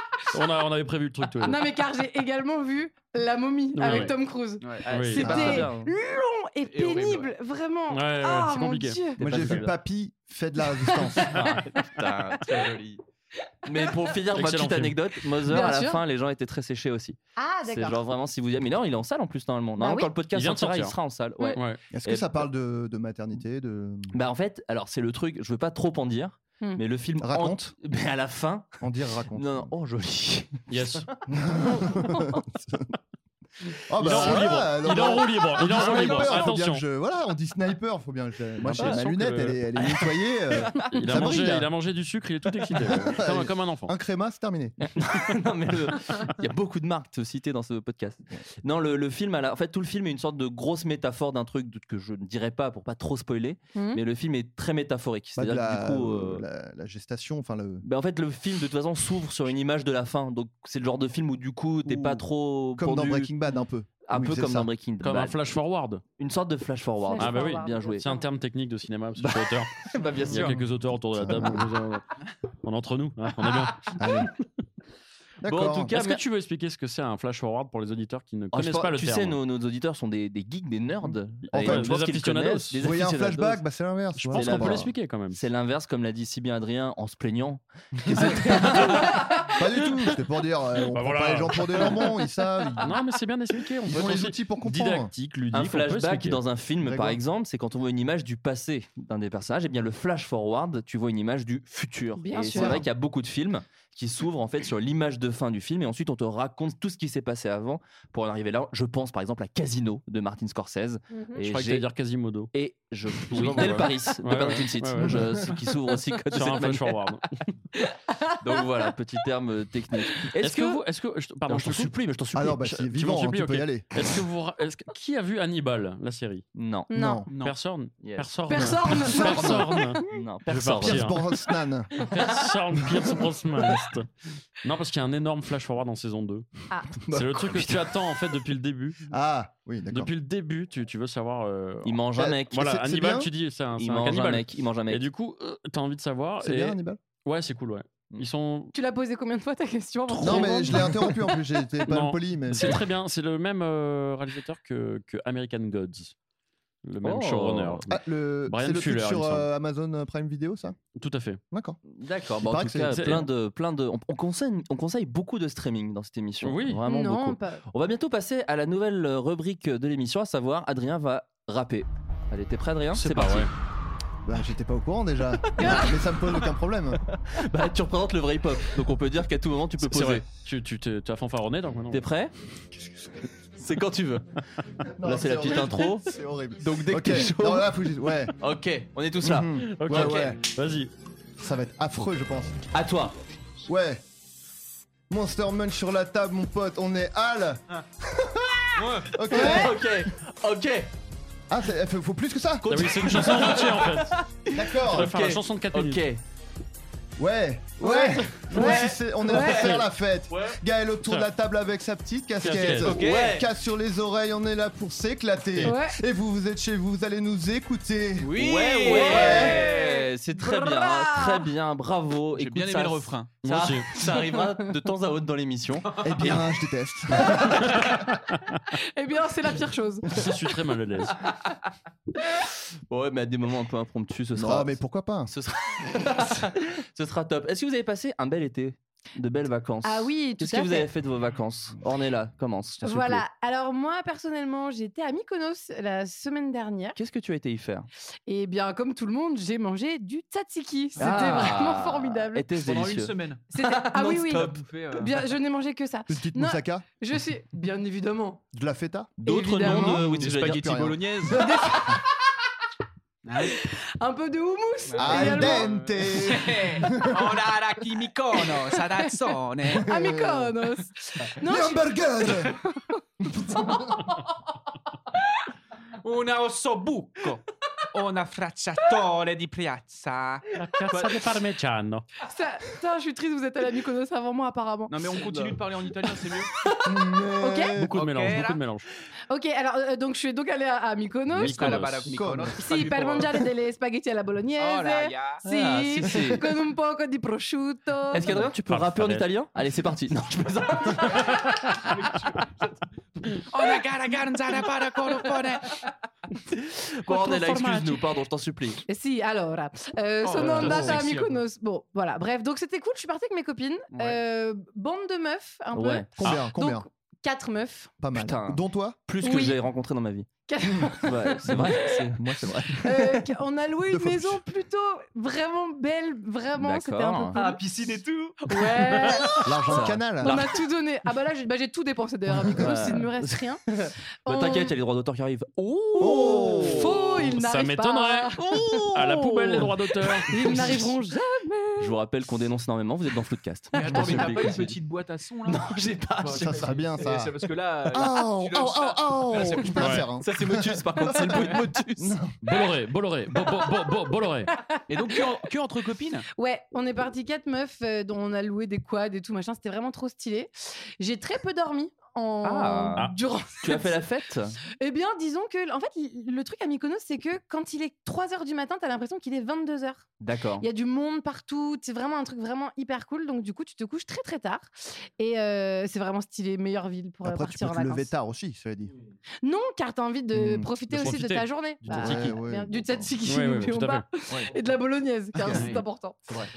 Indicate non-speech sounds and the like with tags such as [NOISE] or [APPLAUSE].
on, a- on avait prévu le truc. Tous les deux. Ah, Non, mais car j'ai également vu La momie Ouais, avec ouais. Tom Cruise. Oui. C'était bah, très bien. hein. long et Et horrible, pénible, vraiment. Ouais, ouais, Ah, c'est mon compliqué. Dieu. Moi pas j'ai très vu bien. Papy fait de la résistance. Ah, putain, très joli. Mais pour finir ma Excellent petite film. anecdote, Mother, Bien à la sûr. fin, les gens étaient très séchés aussi. Ah, C'est d'accord. genre vraiment si vous dites, mais non, il est en salle en plus normalement. Bah Normalement, oui. quand le podcast Il vient de sortira, il sortir. sera en salle. Ouais. Ouais. Est-ce que Et- ça parle de, de maternité, de Bah en fait, alors c'est le truc, je veux pas trop en dire, Hmm. mais le film en- raconte, [LAUGHS] Mais à la fin, en dire raconte. non, non, oh joli. [LAUGHS] [LAUGHS] Oh, [LAUGHS] Yes. Ah, il est en bah, roue libre. voilà, il est en roue libre. Il est en roue libre. Sniper, faut bien Attention. que je- voilà, on dit sniper, faut bien que je- Moi, Ah j'ai bah, ma sans lunette, que- elle, est, elle [LAUGHS] est nettoyée. euh, Il a, Ça mangé, brille, là. Ah, bah il a mangé du sucre, il est tout [LAUGHS] excité. comme, un- comme un enfant. un créma, c'est terminé. [LAUGHS] non, mais le- il y a beaucoup de marques citées dans ce podcast. Non, le, le film, à la- en fait, tout le film est une sorte de grosse métaphore d'un truc que je ne dirais pas pour pas trop spoiler, Mhm. mais le film est très métaphorique. Bah, de C'est-à-dire la, que du coup. euh, la- la gestation, enfin le. Ben, en fait, le film, de toute façon, s'ouvre sur une image de la fin. Donc, c'est le genre de film où, du coup, t'es Ouh. pas trop. Comme dans pendu. Breaking Bad, un peu. Un Où il peu faisait comme ça. dans Breaking Bad. Comme un flash forward. Une sorte de flash forward. Flash Ah, bah oui. forward, Bien joué. C'est un terme technique de cinéma parce que je suis auteur. bah, bien Il y a quelques auteurs autour de la table. Vous [LAUGHS] en- On est entre nous. hein, on est bien. Allez. Bon, en D'accord. tout cas, Est-ce que tu veux expliquer ce que c'est un flash forward pour les auditeurs qui ne Ah, je connaissent pense- pas le tu terme Mmh. sais, nos, nos auditeurs sont des, des geeks, des nerds. En Et fait, je pense des qu'ils aficionados. connaissent, des vous voyez un aficionados. flashback, bah, c'est l'inverse. Je voilà, pense c'est ça qu'on va. peut l'expliquer quand même. C'est l'inverse, comme l'a dit si bien Adrien, en se [LAUGHS] plaignant. Pas du tout. C'était pour dire, euh, on Bah, prend voilà. pas les gens pour des normands, ils savent. ils- Non, mais c'est bien expliqué. On Ils peut ont être les aussi outils pour comprendre. didactique, ludique. Un on peut flashback expliquer. dans un film, par Grégoire. exemple, c'est quand on voit une image du passé d'un des personnages. Et bien, le flash forward, tu vois une image du futur. Bien et sûr. c'est vrai qu'il y a beaucoup de films qui s'ouvrent en fait sur l'image de fin du film, et ensuite on te raconte tout ce qui s'est passé avant pour en arriver là. Je pense par exemple à Casino de Martin Scorsese. Mhm. Et Je crois que j'ai- t'allais dire Quasimodo. Et je oui, pourquoi. Del Paris de Ouais, Paris ouais, Tilsit, ouais, ouais. je- [LAUGHS] ce qui s'ouvre aussi comme Sur un flash forward. [LAUGHS] Donc voilà, petit terme euh, technique. Est-ce que, vous. Est-ce que, je te- pardon, Non, je je te t'en coupe. supplie, mais je t'en supplie. Ah non, bah, Tu- c'est tu vivant, m'en hein, supplie, tu peux ok. y aller. Est-ce que vous. Est-ce que- Qui a vu Hannibal, la série Non, Non. Non. Personne. Yes. Personne. [LAUGHS] Personne. Personne. non, Je vais personne. partir. Pierce Brosnan. Personne. [LAUGHS] Pierce Brosnan. Non, parce qu'il y a un énorme flash forward en [LAUGHS] saison 2. Ah. C'est le truc que tu attends en fait depuis le début. Ah, oui, d'accord. Depuis le début, tu, tu veux savoir. euh, Il mange un Euh, mec. Voilà, C'est- c'est Hannibal, bien tu dis, c'est un, c'est Il un mange un cannibale. mec. Il mange un Et mec. du coup, euh, t'as envie de savoir. C'est et- bien, Hannibal Ouais, c'est cool, ouais. Mm. Ils sont. Tu l'as posé combien de fois ta question avant Non, qu'on mais réponde je l'ai interrompu en plus, j'étais pas Non, poli, mais. C'est très bien. C'est le même euh, réalisateur que, que American Gods. le même Oh. showrunner. Ah, le... Brian C'est le truc Fuller, il me sur semble. euh, Amazon Prime Video, ça Tout à fait. D'accord. D'accord. Bon, en Il paraît tout que cas, c'est- plein de, plein de. On, on conseille, on conseille beaucoup de streaming dans cette émission. Oui. Vraiment non, beaucoup. pas. On va bientôt passer à la nouvelle euh, rubrique de l'émission, à savoir Adrien va rapper. Allez, t'es prêt, Adrien C'est parti. Bah, j'étais pas au courant déjà. [LAUGHS] mais ça me pose aucun problème. [LAUGHS] Bah, tu représentes le vrai hip-hop, donc on peut dire qu'à tout moment tu peux C'est poser. vrai. Tu, tu, t'es- t'as fanfaronné donc maintenant T'es prêt C'est quand tu veux. Non, Là, c'est la petite horrible. intro. [LAUGHS] C'est horrible. Donc dès que Ok. t'es chaud. Non, là, faut que je- Ouais. Ok, on est tous là. Mhm. Ok, Ouais, ok. ouais. Vas-y. Ça va être affreux, je pense. À toi. Ouais. Monster Munch sur la table, mon pote. On est Al. Ah. [LAUGHS] ok. Ok, ok. Ah, c'est- faut faut plus que ça. Ah oui, c'est une chanson en entier en fait. On [LAUGHS] D'accord. va faire la chanson de 4 Ok. minutes. Ouais. Ouais. Ouais. C'est- On est là pour faire la fête. Ouais. Gaël autour de la table avec sa petite casquette. Casquette. Ok. Ouais. Casse sur les oreilles, on est là pour s'éclater. Ouais. Et vous, vous êtes chez vous, vous allez nous écouter. Oui. Ouais, ouais. C'est très bien, hein, très bien, bravo. J'ai Écoute, bien aimé ça- le refrain. Moi Ça, aussi. ça arrivera de temps à autre dans l'émission. Eh bien, je déteste. Eh bien, c'est la pire chose. [LAUGHS] Je suis très mal [LAUGHS] à l'aise. Ouais, mais à des moments un peu impromptus, ce sera. Non, mais pourquoi pas ce sera... [LAUGHS] ce sera top. Est-ce que vous avez passé un bel été De belles vacances Ah oui, tout Qu'est-ce à que vous fait. avez fait de vos vacances Ornella, commence. je t'en supplie. Voilà. Alors moi personnellement, j'étais à Mykonos la semaine dernière Qu'est-ce que tu as été y faire et bien comme tout le monde, j'ai mangé du tzatziki. C'était Ah. vraiment formidable. Était-ce Pendant une délicieux semaine. [LAUGHS] C'était- Ah oui oui. Non-stop. Bouffé, euh, Bien, je n'ai mangé que ça. Une petite Non. moussaka Je suis bien évidemment. De la feta D'autres Évidemment. noms de oui, des j'allais dire- spaghettis plus rien. [LAUGHS] [LAUGHS] bolognaises. Ah, Un peu de houmous Ah, Al également. dente On a la chimicono, ça [LAUGHS] dazzone. À Mykonos. Eh. Non, Les je- [LAUGHS] hamburgers Una ossobuco. Una fracciatore di piazza. La cazza di parmigiano. ça- putain, je suis triste, vous êtes allé à Mykonos avant moi apparemment. Non mais on continue de parler en italien, c'est mieux. Mais- Beaucoup de Ok, mélange, là. beaucoup de mélange. Ok, alors euh, donc je suis donc allée à, à Mykonos. Ah, Mykonos. Si, per mangiare delle spaghetti alla bolognese. Oh là, ya. Si, Ah, si, si. Ah, con un poco di prosciutto. Est-ce qu'Adrien, tu peux Parfait. rapper en italien Allez, c'est parti. Non, je plaisante. Una Oh, gara ganzara para [LAUGHS] colofone. Bon, Contro Ornella, formaggi. excuse-nous, pardon, je t'en supplie. Eh Sì, allora, eh, Oh, sono là, là. andata a Sexy, Mykonos. Bon, voilà, bref, donc c'était cool, je suis partie avec mes copines. Ouais. Euh, bande de meufs, un peu. Ah, Ouais. Combien Combien Donc, quatre meufs. Pas mal. Ah, putain. Dont toi Plus que Oui. j'ai rencontré dans ma vie. Quatre- Ouais, c'est vrai. c'est- Moi, c'est vrai. Euh, on a loué Deux une fois maison plutôt vraiment belle, vraiment, c'était un Ah, peu D'accord. piscine et tout. cool. Ouais, [LAUGHS] L'argent Ça. de canal on a tout donné. Ah bah là, j'ai bah, j'ai tout dépensé d'ailleurs à Mykonos, Ouais. il ne me reste rien. Bah, On- T'inquiète, il y a les droits d'auteur qui arrivent. Oh, Faux, il n'arrive Ça m'étonnerait. Oh. pas. À la poubelle les droits d'auteur. [LAUGHS] Ils [LAUGHS] n'arriveront jamais. Je vous rappelle qu'on dénonce énormément, vous êtes dans Floodcast. Mais attends, mais Je t'en t'as supplie, pas une continue. petite boîte à son là [LAUGHS] Non, j'ai pas. Ça serait bien ça. C'est parce que là. euh, Oh, tu oh, lances oh, ça. oh Là, ça Je bouge peux pas. le faire. hein. Ça, c'est Motus, par contre, c'est le bruit de Motus. Bolloré, Bolloré, bo, bo, bo, [LAUGHS] bo- Bolloré. Et donc que, en- que entre copines. Ouais, on est parti quatre meufs euh, dont on a loué des quads et tout machin. C'était vraiment trop stylé. J'ai très peu dormi. En... Ah. Ah. Durant... [LAUGHS] Tu as fait la fête Eh bien, disons que, en fait, l- le truc à Mykonos, c'est que quand il est 3h du matin, t'as l'impression qu'il est 22h. D'accord. Il y a du monde partout, c'est vraiment un truc vraiment hyper cool. Donc, du coup, tu te couches très très tard. Et euh, c'est vraiment stylé, meilleure ville pour euh, Après, tu partir peux en te vacances. lever tard aussi, ça veut dire. Non, car t'as envie de Mm, profiter de aussi de profiter ta journée. Du tzatziki. Bah, Ouais, ouais. bien, du tzatziki, Ouais, ouais, n'oublions tout à pas. Et de la bolognaise, car [LAUGHS] Ok. c'est important.